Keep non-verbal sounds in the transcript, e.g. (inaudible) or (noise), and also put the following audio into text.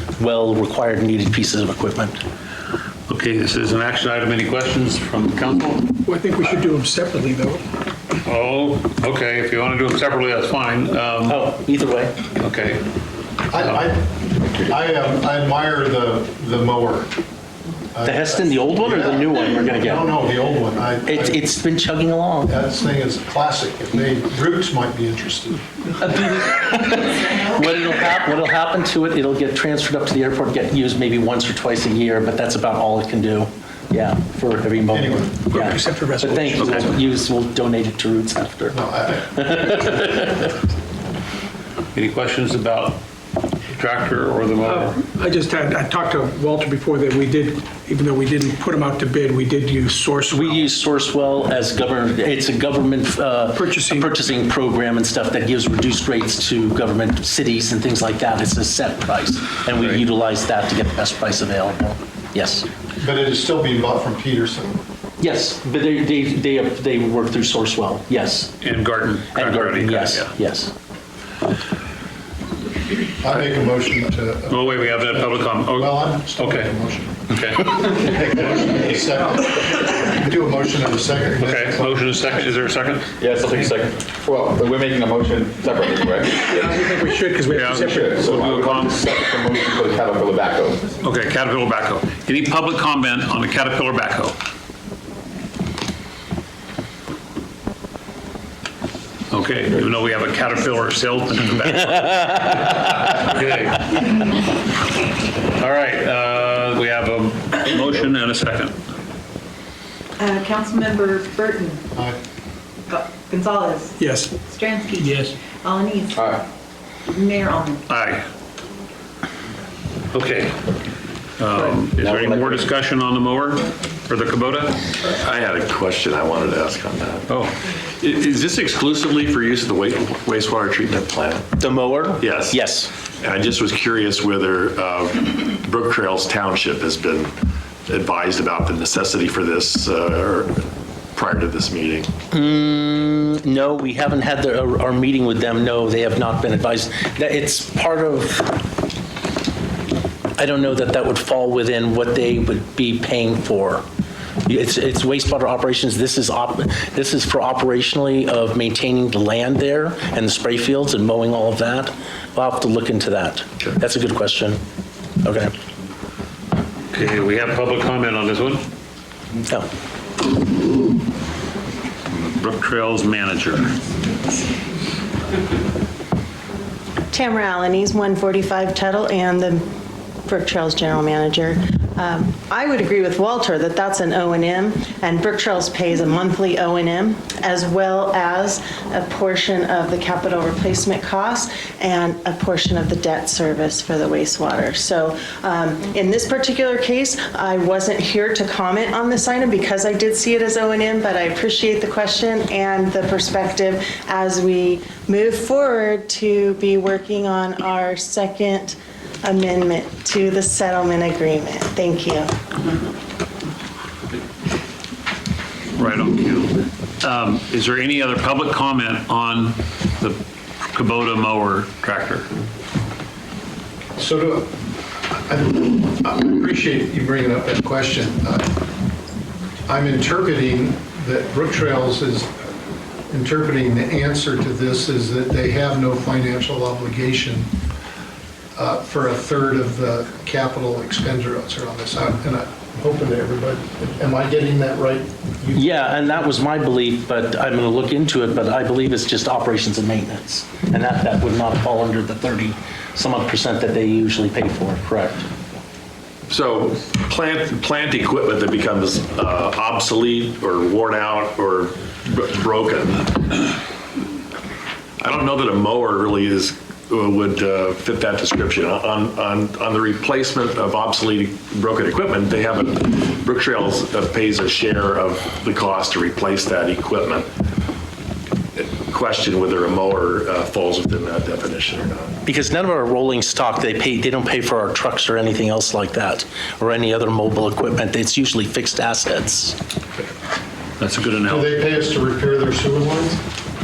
well-required, needed pieces of equipment. Okay, this is an action item. Any questions from the council? Well, I think we should do them separately, though. Oh, okay, if you want to do them separately, that's fine. Um, Oh, either way. Okay, I, I, I um, I admire the, the mower. The Heston, the old one or the new one we're going to get? No, no, the old one. I, It's, I- it's been chugging along. (laughs) That thing is classic. It made, Roots might be interested. What'll happen, what'll happen to it, it'll get transferred up to the airport, get used maybe once or twice a year, but that's about all it can do. Yeah, for every moment. Anyway, Yeah. okay, except for But thank you, resolutions. we'll use, we'll donate it to Roots after. No, I, any questions about the tractor or the mower? Oh. I just had, I talked to Walter before that we did, even though we didn't put them out to bid, we did use source. We use Sourcewell as government, it's a government. uh, Purchasing. Purchasing program and stuff that gives reduced rates to government cities and things like that. It's a set price, and we Right. utilize that to get the best price available. Yes. but it is still being bought from Peterson. Yes, but they, they, they they work through Sourcewell, yes. And garden. And Garden, variety, yes, yeah. yes. I make a motion to, Oh, wait, we have that public comment. Oh, well, I'm still making a motion. Okay, Make a motion in a second. Do a motion in a second. okay. Motion is second. Is there a second? Yeah, something second. Well, we're making a motion separately, correct? I think we should, because we Yeah, have we to separate. should. So we will come second motion for the Caterpillar backhoe. Okay, Caterpillar backhoe. Any public comment on the Caterpillar backhoe? Okay, even though we have a Caterpillar salesman in the back. Okay. All right, uh, we have a motion and a second. Uh, Councilmember Burton, Aye. Go- Gonzalez, Yes. Stransky. Yes. Alanese. All right. Mayor Almond. Aye. Okay. Um, Is there any more discussion on the mower or the Kubota? I had a question I wanted to ask on that. Oh, I- Is this exclusively for use at the wa- wastewater treatment plant? The mower? Yes. Yes. And I just was curious whether uh, Brook Trails Township has been advised about the necessity for this uh, or prior to this meeting. No, we haven't had the- our our meeting with them, no, they have not been advised. That It's part of, I don't know that that would fall within what they would be paying for. It's it's wastewater operations, this is, op. this is for operationally of maintaining the land there and the spray fields and mowing all of that. I'll have to look into that. That's a good question. Okay. okay, we have public comment on this one. No. Brook Trails manager. Tamara Alanis, 145 Tuttle, and the Brook Trails General Manager. Um, I would agree with Walter that that's an O and M, and Brook Trails pays a monthly O and M, as well as a portion of the capital replacement costs and a portion of the debt service for the wastewater. So um, in this particular case, I wasn't here to comment on this item because I did see it as O and M, but I appreciate the question and the perspective as we move forward to be working on our second amendment to the settlement agreement. Thank you. Right on cue. Um, Is there any other public comment on the Kubota mower tractor? So do, I I appreciate you bringing up that question. Uh, I'm interpreting that Brook Trails is interpreting the answer to this is that they have no financial obligation uh, for a third of the capital expenditure on this. I'm- And I'm hoping that everybody, am I getting that right? You- Yeah, and that was my belief, but I'm going to look into it, but I believe it's just operations and maintenance. And that, that would not fall under the 30 some odd percent that they usually pay for, correct? So plant, plant equipment that becomes uh, obsolete or worn out or b- broken. I don't know that a mower really is, would uh, fit that description. On, on, on the replacement of obsolete, broken equipment, they have, a Brook Trails uh, pays a share of the cost to replace that equipment. Question whether a mower uh, falls within that definition or not. Because none of our rolling stock, they pay, they don't pay for our trucks or anything else like that, or any other mobile equipment. It's usually fixed assets. That's a good Do analogy. they pay us to repair their sewer line?